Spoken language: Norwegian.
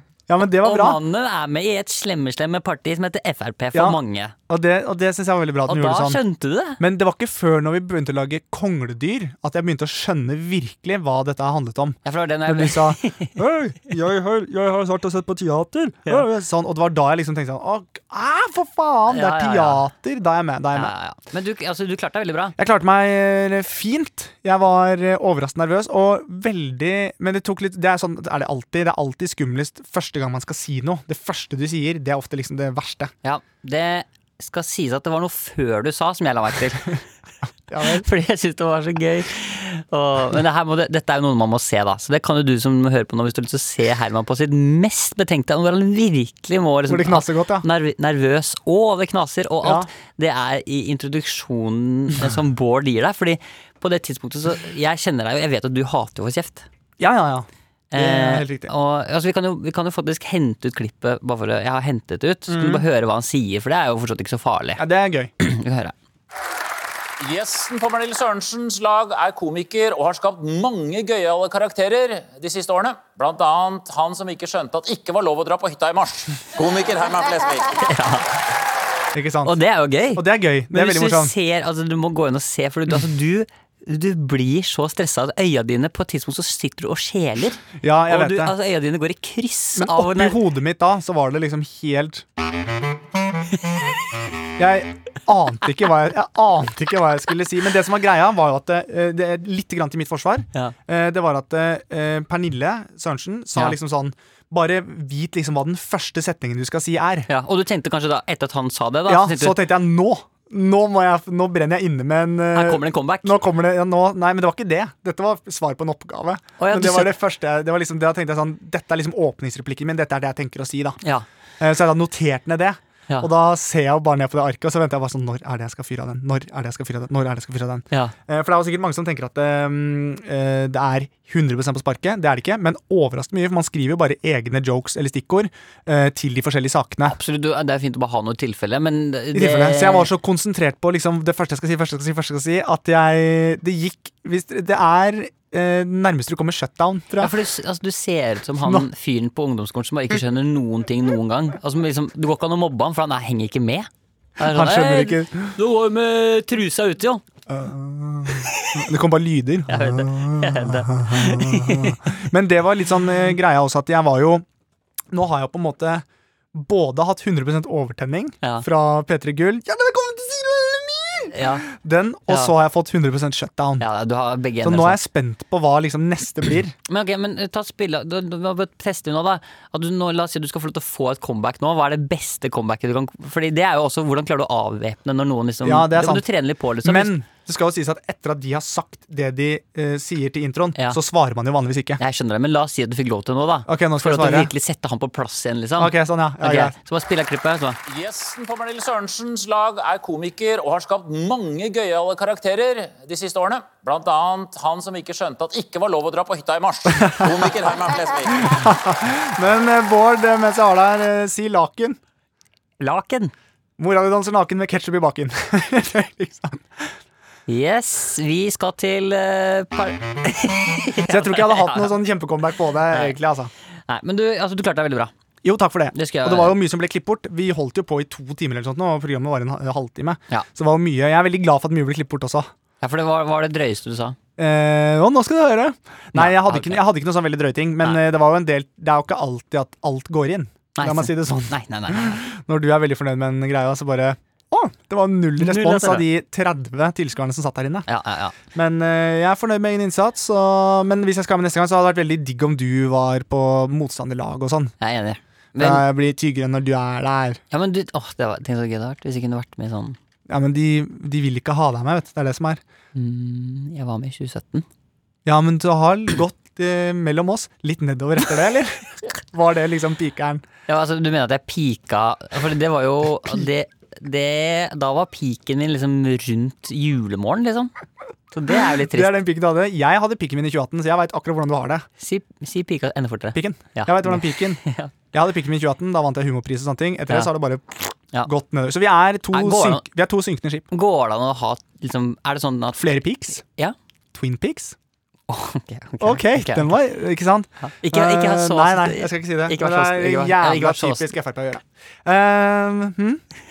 Ja, men det var og bra. mannen er med i et slemme-slemme parti som heter Frp for Ja. mange. Og det, og det syns jeg var veldig bra at Og hun da gjorde sånn. skjønte du det. Men det var ikke før når vi begynte å lage kongledyr, at jeg begynte å skjønne virkelig hva dette handlet om. Ja, for det var det Når når du jeg, sa «Hei, jeg, har- 'Jeg har snart sett på teater'. «Hei», Sånn, og det var da jeg liksom tenkte sånn «Å, ah, For faen, det er Ja, ja, ja. teater! Da er jeg med. Da er jeg ja, med. ja. Men du, altså, du klarte deg veldig bra. Jeg klarte meg eh, fint. Jeg var eh, overraskende nervøs og veldig Men det tok litt Det er sånn er det alltid. Det er alltid skumlest første gang man skal si noe. Det første du sier, det er ofte liksom det verste. Ja, det skal sies at det var noe før du sa som jeg la merke til. Ja, vel. Fordi jeg syns det var så gøy. Og, men det her må, det, dette er jo noe man må se, da. Så det kan jo du som hører på nå, hvis du har lyst til å se Herman på sitt mest betenkte Hvor han virkelig må Hvor liksom, det knaser godt, ja. Nerv, nervøs, og det knaser, og Ja. alt. Det er i introduksjonen eh, som Bård gir deg. Fordi på det tidspunktet så Jeg kjenner deg jo, jeg vet at du hater å få kjeft. Ja, ja, ja. Det er Eh, helt riktig. Og, altså, vi, kan jo, vi kan jo faktisk hente ut klippet, bare for å, jeg har hentet det ut. Så kan du bare høre hva han sier, for det er jo fortsatt ikke så farlig. Mm. ja det er gøy. Vi kan høre. Gjesten på Pernille Sørensens lag er komiker og har skapt mange gøyale karakterer de siste årene. Blant annet han som ikke skjønte at ikke var lov å dra på hytta i mars. Komiker Herman Flesvig. Ikke sant? Og det er jo gøy. Og det er gøy. Det Men er hvis veldig du morsomt. ser, altså, du må gå inn og se, for du, altså, du, du blir så stressa at øya dine på et tidspunkt så sitter du og skjeler. Ja, jeg og vet du, det. altså, øya dine går i kryss Men av oppi hodet mitt da, så var det liksom helt Jeg ante ikke hva jeg, jeg, ante ikke hva jeg skulle si. Men det som var greia, var jo at eh, det er litt grann til mitt forsvar. Ja. Eh, Det var at eh, Pernille Sørensen sa Ja. liksom sånn Bare vit liksom hva den første setningen du skal si, er. ja, Og du tenkte kanskje da, etter at han sa det, da, Ja, så så tenkte du tenkte jeg nå! Nå, må jeg, nå brenner jeg inne med en eh, her kommer det en comeback. nå kommer det ja, nå, Nei, men det var ikke det. Dette var svar på en oppgave. Å ja, men du det sa- var det første jeg- det var liksom, Da tenkte jeg sånn Dette er liksom åpningsreplikken min. Dette er det jeg tenker å si, da. Ja. Eh, Så jeg hadde notert ned det. Ja. Og da ser jeg jo bare ned på det arket, og så venter jeg bare sånn Når er det jeg skal fyre av den? Når er det jeg skal fyre av den? Når er det jeg skal fyre av den? Ja. Eh, For det er jo sikkert mange som tenker at eh, eh, det er 100 på sparket. Det er det ikke, men overraskende mye. For man skriver jo bare egne jokes eller stikkord eh, til de forskjellige sakene. Absolutt, du- det er fint å bare ha noe tilfelle, men det, I tilfelle. Så jeg var så konsentrert på liksom, det første jeg skal si, første jeg skal si, første jeg skal si at jeg, det gikk Hvis dere- det er eh, nærmest du kommer shutdown, tror Ja, jeg. for du, s- altså, du ser ut som han fyren på ungdomsskolen som bare ikke skjønner noen ting noen gang. Altså, men liksom, du går ikke an å mobbe han, for han er, henger ikke med. Han, Han skjønner ikke. Du går jo med trusa ute, jo. Det kom bare lyder. Jeg vet det. Jeg vet det. Men det var litt sånn eh, greia også at jeg var jo Nå har jeg på en måte både hatt 100 overtenning Ja. fra P3 Gull Ja, det kommer til Silvani! Ja, Den, og Ja. så har jeg fått 100 shutdown. ja, du har begge Så ender, nå er sant? jeg spent på hva liksom neste blir. Men ok, men eh, ta spille, du, du, du, bare teste nå da At du nå, La oss si du skal få lov til å få et comeback nå. Hva er det beste comebacket du kan Fordi det er jo også hvordan klarer du å avvæpne når noen liksom Ja, det er må sant. Du trener litt på, liksom. Men det skal jo sies at etter at de har sagt det de eh, sier til introen, Ja. så svarer man jo vanligvis ikke. Jeg skjønner det, men la oss si at du fikk lov til noe, da. Ok, nå skal For jeg at du svare. virkelig sette han på plass igjen, liksom. Ok, sånn ja, ja, Ok, greit. Så bare spille av klippet. Så. bare, Gjesten på Pernille Sørensens lag er komiker og har skapt mange gøyale karakterer de siste årene. Blant annet han som ikke skjønte at ikke var lov å dra på hytta i mars. Komiker Herman Flesvig. Men eh, Bård, eh, mens jeg har deg her, eh, si laken. Laken. Mora di danser naken med ketsjup i baken. Det er liksom. Yes, vi skal til eh, par... Så jeg tror ikke jeg hadde hatt noe sånn kjempecomeback på det, egentlig. altså Nei, men du, altså, du klarte deg veldig bra. Jo, takk for det. Det skal jeg og det være. var jo mye som ble klippet bort. Vi holdt jo på i to timer, eller sånt nå, og programmet var en ha- halvtime. Ja. Så det var jo mye. Jeg er veldig glad for at mye ble klippet bort også. Ja, For det var, var det drøyeste du sa. Eh, å, nå skal du høre! Nei, Nei, jeg hadde, ok. ikke, jeg hadde ikke noe sånn veldig drøy ting, men Nei. eh, det var jo en del Det er jo ikke alltid at alt går inn. Nei, La meg si det sånn. Nei, nei, nei, nei. Når du er veldig fornøyd med en greie, så bare Å! Det var null respons altså. av de 30 tilskuerne som satt her inne. Ja, ja, ja. Men eh, jeg er fornøyd med egen innsats, og, men hvis jeg skal med neste gang, så hadde det vært veldig digg om du var på motstanderlag og sånn. Jeg er enig. Men, Men, jeg blir tyggere når du er der. ja, men du, åh, det var, tenk så gøy det hadde vært hvis jeg kunne vært med i sånn Ja, men de, de vil ikke ha deg med, vet du. Det er det som er. mm, Jeg var med i 2017. Ja, men du har gått eh, mellom oss litt nedover etter det, eller? Var det liksom pikeren? Ja, altså, du mener at jeg pika For det var jo det, det, Da var piken min liksom rundt julemorgen, liksom. Så det er jo litt Det trist. er den piken du hadde. Jeg hadde piken min i 2018, så jeg veit akkurat hvordan du har det. Si, si pika enda fortere. Piken. Ja. Jeg vet hvordan piken. Ja. Jeg hadde piken min i 2018, da vant jeg humorpris og sånne ting. Etter Ja. det så har det bare Ja. gått nedover. Så vi er to, Nei, går det an- synk, vi er to synkende skip. Går det an å ha liksom Er det sånn at Flere peaks. Ja? Twin peaks. Ok, ok, Ok, ok. den var Ikke sant? Ikke, ikke ha Eh, så Nei, nei, jeg skal ikke si det. Ikke men vær så- det er ikke vær- ja, ikke jævla vær så- typisk Frp å gjøre. Eh, hm?